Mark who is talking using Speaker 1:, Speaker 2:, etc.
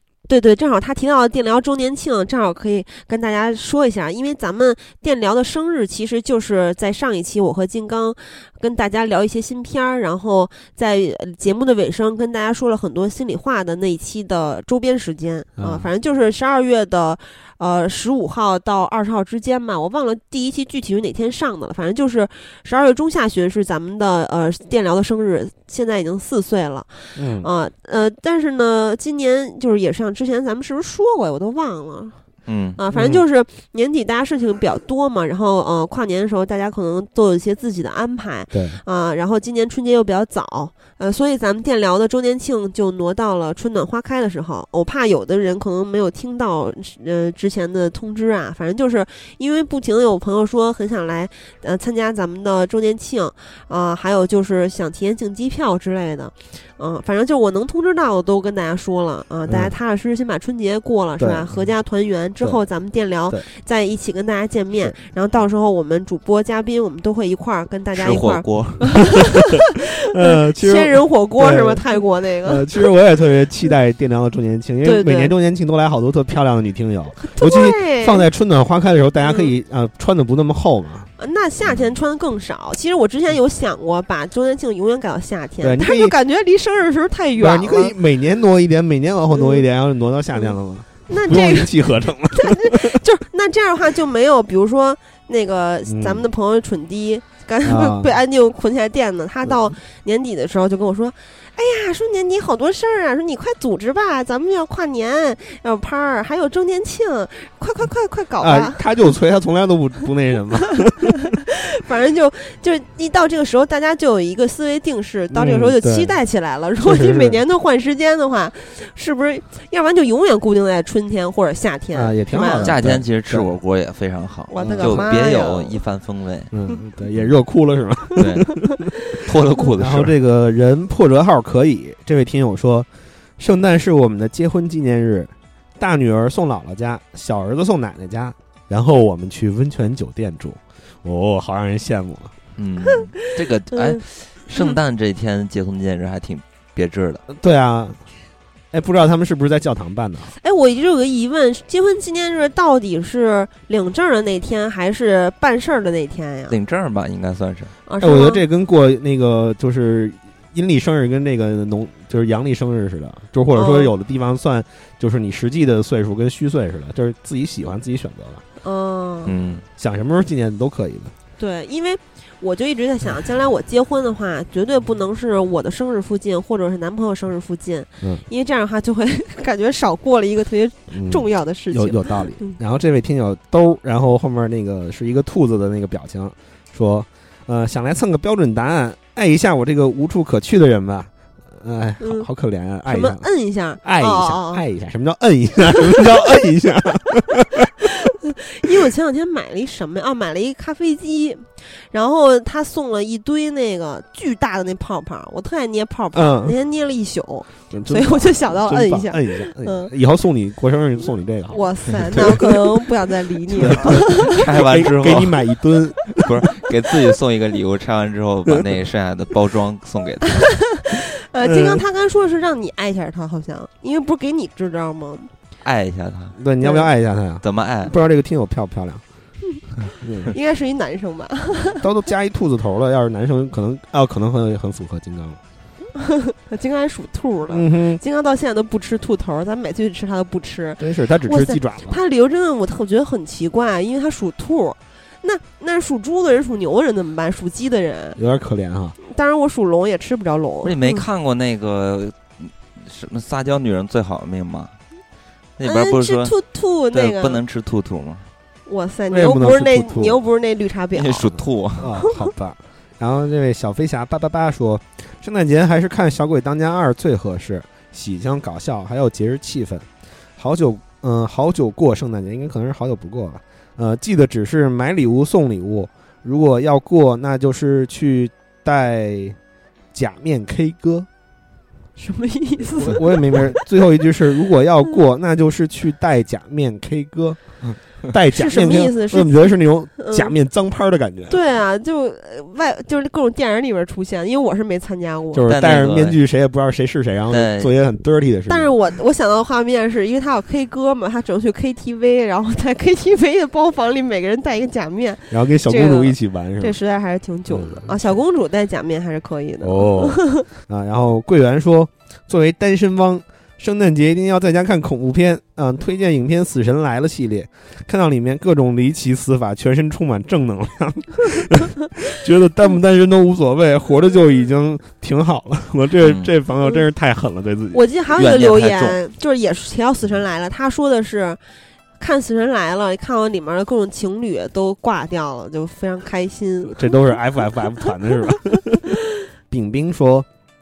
Speaker 1: 对对，正好他提到了电疗周年庆，正好可以跟大家说一下，因为咱们电疗的生日其实就是在上一期我和金刚跟大家聊一些新片儿，然后在呃节目的尾声跟大家说了很多心里话的那一期的周边时间啊
Speaker 2: 嗯，
Speaker 1: 反正就是十二月的呃十五号到二十号之间吧，我忘了第一期具体是哪天上的了，反正就是十二月中下旬是咱们的呃电疗的生日，现在已经四岁了。
Speaker 2: 嗯
Speaker 1: 哦啊，呃，但是呢，今年就是也像之前咱们是不是说过呀？我都忘了，
Speaker 3: 嗯
Speaker 1: 啊，反正就是年底大家事情比较多嘛，然后呃，跨年的时候大家可能都有一些自己的安排
Speaker 2: 对，
Speaker 1: 啊，然后今年春节又比较早，呃，所以咱们电聊的周年庆就挪到了春暖花开的时候。我怕有的人可能没有听到呃之前的通知啊，反正就是因为不停地有朋友说很想来呃参加咱们的周年庆啊、还有就是想提前订机票之类的，嗯、反正就我能通知到的都跟大家说了啊、大家
Speaker 2: 嗯
Speaker 1: 踏踏实实先把春节过了是
Speaker 2: 对
Speaker 1: 吧？合家团圆之
Speaker 2: 对
Speaker 1: 后，咱们电聊
Speaker 2: 对
Speaker 1: 在一起跟大家见面
Speaker 2: 是，
Speaker 1: 然后到时候我们主播嘉宾我们都会一块儿跟大家
Speaker 3: 吃
Speaker 1: 一块
Speaker 3: 火
Speaker 1: 儿
Speaker 3: 锅，
Speaker 2: 呃，其
Speaker 1: 千
Speaker 2: 实。
Speaker 1: 人火锅是吧？
Speaker 2: 对
Speaker 1: 泰国那个，
Speaker 2: 呃，其实我也特别期待电聊的周年庆，因
Speaker 1: 对
Speaker 2: 为
Speaker 1: 对
Speaker 2: 每年周年庆都来好多特漂亮的女听友，尤其
Speaker 1: 对，
Speaker 2: 放在春暖花开的时候，大家可
Speaker 1: 嗯
Speaker 2: 以呃穿的不那么厚嘛，
Speaker 1: 那夏天穿的更少。其实我之前有想过把周年庆永远改到夏
Speaker 2: 对
Speaker 1: 天，
Speaker 2: 你
Speaker 1: 但
Speaker 2: 可
Speaker 1: 是
Speaker 2: 以
Speaker 1: 就感觉离生日时候太
Speaker 2: 对
Speaker 1: 远
Speaker 2: 吧？
Speaker 1: 了。
Speaker 2: 你可以每年挪一点，每年往后挪一点，然后挪到夏天了嘛，
Speaker 1: 那
Speaker 2: 不用
Speaker 1: 嗯这
Speaker 2: 一气呵成了。
Speaker 1: 个 就是那这样的话就没有，比如说那个
Speaker 2: 嗯
Speaker 1: 咱们的朋友蠢迪。刚
Speaker 2: 啊
Speaker 1: 才 被安静捆起来电呢，他到年底的时候就跟我说：“哎呀，说年底好多事儿啊，说你快组织吧，咱们要跨年，要拍儿，还有周年庆，快快快快搞吧。
Speaker 2: 啊，他就催，他从来都不不那什么。
Speaker 1: 反正就就是一到这个时候，大家就有一个思维定式，到这个时候就期待起来了。如果
Speaker 2: 嗯确实
Speaker 1: 你每
Speaker 2: 是
Speaker 1: 年都换时间的话，是不是？要不然就永远固定在春天或者夏天
Speaker 2: 啊也挺好的
Speaker 1: 是吧
Speaker 3: 夏天其实吃火锅也非常好，
Speaker 1: 我的
Speaker 3: 就
Speaker 1: 个妈呀！
Speaker 3: 别有一番风 味。
Speaker 2: 嗯，对，也热哭了是吧？
Speaker 3: 对， 脱了裤子
Speaker 2: 然
Speaker 3: 时
Speaker 2: 后
Speaker 3: 候，
Speaker 2: 这个人破折号可以，这位听友说，圣诞是我们的结婚纪念日，大女儿送姥姥家，小儿子送奶奶家，然后我们去温泉酒店住。哦，好让人羡慕啊！
Speaker 3: 嗯，这 个哎
Speaker 1: 嗯，，
Speaker 3: 圣诞这天结婚纪念日还挺别致的。
Speaker 2: 对啊，哎，不知道他们是不是在教堂办的？啊
Speaker 1: 哎，我一直有个疑问：结婚纪念日到底是领证的那天，还是办事儿的那天呀？
Speaker 3: 领证儿吧，应该算是。
Speaker 1: 啊，是
Speaker 2: 哎，我觉得
Speaker 1: 吗
Speaker 2: 这跟过那个就是阴历生日跟那个农就是阳历生日似的，就或者说
Speaker 1: 哦
Speaker 2: 有的地方算就是你实际的岁数跟虚岁似的，就是自己喜欢自己选择吧，
Speaker 1: 嗯，
Speaker 3: 嗯，
Speaker 2: 想什么时候纪念都可以的。
Speaker 1: 对，因为我就一直在想，将来我结婚的话，绝对不能是我的生日附近，或者是男朋友生日附近，
Speaker 2: 嗯
Speaker 1: 因为这样的话就会 感觉少过了一个特别
Speaker 2: 嗯
Speaker 1: 重要的事情。
Speaker 2: 有有道理
Speaker 1: 嗯。
Speaker 2: 然后这位听友兜，然后后面那个是一个兔子的那个表情，说，呃，想来蹭个标准答案，爱一下我这个无处可去的人吧。哎，好
Speaker 1: 嗯
Speaker 2: 好可怜啊，爱
Speaker 1: 什
Speaker 2: 一
Speaker 1: 么
Speaker 2: 下，
Speaker 1: 摁一下，
Speaker 2: 爱一
Speaker 1: 哦
Speaker 2: 下，
Speaker 1: 哦哦
Speaker 2: 爱一下，什么叫摁一下？什么叫摁一下？
Speaker 1: 因为我前两天买了一什么呀？啊，买了一咖啡机，然后他送了一堆那个巨大的那泡泡，我特爱捏泡泡，
Speaker 2: 嗯
Speaker 1: 那天捏了一宿，
Speaker 2: 真
Speaker 1: 哎所以我就想到
Speaker 2: 真
Speaker 1: 摁一
Speaker 2: 棒
Speaker 1: 下。
Speaker 2: 摁一下，摁一
Speaker 1: 嗯
Speaker 2: 下。以后送你过生日送你这个好了，
Speaker 1: 哇 塞，那我可能不想再理你了。
Speaker 3: 拆 完之后
Speaker 2: 给给你买一吨，
Speaker 3: 不是给自己送一个礼物，拆完之后把那剩下的包装送给他。
Speaker 1: 呃，金
Speaker 2: 嗯
Speaker 1: 刚他刚才说的是让你爱一下他，好像，因为不是给你支招吗？
Speaker 3: 爱一下他，
Speaker 2: 对，你要不要爱一下他呀？
Speaker 3: 怎么爱
Speaker 2: 不？知道这个听友漂不漂 亮？嗯
Speaker 1: 应该是一男生吧？
Speaker 2: 都都加一兔子头了，要是男生可能啊，可能很很符合金刚。
Speaker 1: 金刚还属兔呢。
Speaker 2: 嗯哼，
Speaker 1: 金刚到现在都不吃兔头，咱每次去吃他都不吃。
Speaker 2: 真是他只
Speaker 1: 哇
Speaker 2: 吃
Speaker 1: 塞
Speaker 2: 鸡爪子。
Speaker 1: 他理由真的我特我觉得很奇怪，因为他属兔，那那属猪的人、属牛的人怎么办？属鸡的人，
Speaker 2: 有点可怜哈。
Speaker 1: 当然我属龙也吃不着龙。嗯
Speaker 3: 不是你没看过那个什么撒娇女人最好命吗？那里边不是说
Speaker 1: 嗯、吃兔兔那
Speaker 3: 对
Speaker 1: 个
Speaker 3: 不？能吃兔兔吗？
Speaker 1: 哇塞，你
Speaker 2: 为什
Speaker 1: 又
Speaker 2: 么不能
Speaker 1: 不是那
Speaker 2: 吃兔兔
Speaker 1: 你又不是那绿茶婊
Speaker 3: 那，属兔，
Speaker 2: 啊， 好吧。然后这位小飞侠八八八说，圣诞节还是看《小鬼当家二》最合适，喜庆搞笑，还有节日气氛。好久，嗯、好久过圣诞节，应该可能是好久不过吧。呃，记得只是买礼物送礼物，如果要过，那就是去戴假面 K 歌。
Speaker 1: 什么意思？
Speaker 2: 我我也没明白。最后一句是，如果要
Speaker 1: 嗯
Speaker 2: 过，那就是去戴假面 K 歌。
Speaker 3: 嗯
Speaker 2: 戴假
Speaker 1: 是什
Speaker 2: 面
Speaker 1: 么
Speaker 2: K，
Speaker 1: 意思
Speaker 2: 我
Speaker 1: 是
Speaker 2: 怎么觉得是那种
Speaker 1: 嗯
Speaker 2: 假面脏拍儿的感觉？
Speaker 1: 对啊，就呃外就是各种电影里边出现，因为我是没参加过。
Speaker 2: 就是
Speaker 3: 戴
Speaker 2: 戴
Speaker 3: 那
Speaker 2: 着
Speaker 3: 个
Speaker 2: 面具，谁也不知道谁是谁，然后
Speaker 3: 对
Speaker 2: 做一些很 dirty 的事情。
Speaker 1: 但是我我想到的画面是因为他有 K 歌嘛，他只能去 KTV，然 后在 KTV 的包房里，每个人戴一个假面，
Speaker 2: 然后跟小公主一起玩是
Speaker 1: 这
Speaker 2: 吧？
Speaker 1: 实在还是挺囧的
Speaker 2: 嗯
Speaker 1: 啊。小公主戴假面还是可以的，
Speaker 2: 哦啊，然后桂圆说，作为单身汪，圣诞节一定要在家看恐怖片啊，推荐影片《死神来了》系列，看到里面各种离奇死法，全身充满正能 量，觉得单不单身都无所谓，活着就已经挺好了。我这
Speaker 3: 嗯
Speaker 2: 这朋友真是太狠了，对自己。
Speaker 1: 我记得还有一个留
Speaker 3: 怨念太
Speaker 1: 言，就是也是提到《死神来了》，他说的是看《死神来了》，看完里面的各种情侣都挂掉了，就非常开心。
Speaker 2: 这都是 FFF 团的是 吧？饼饼说，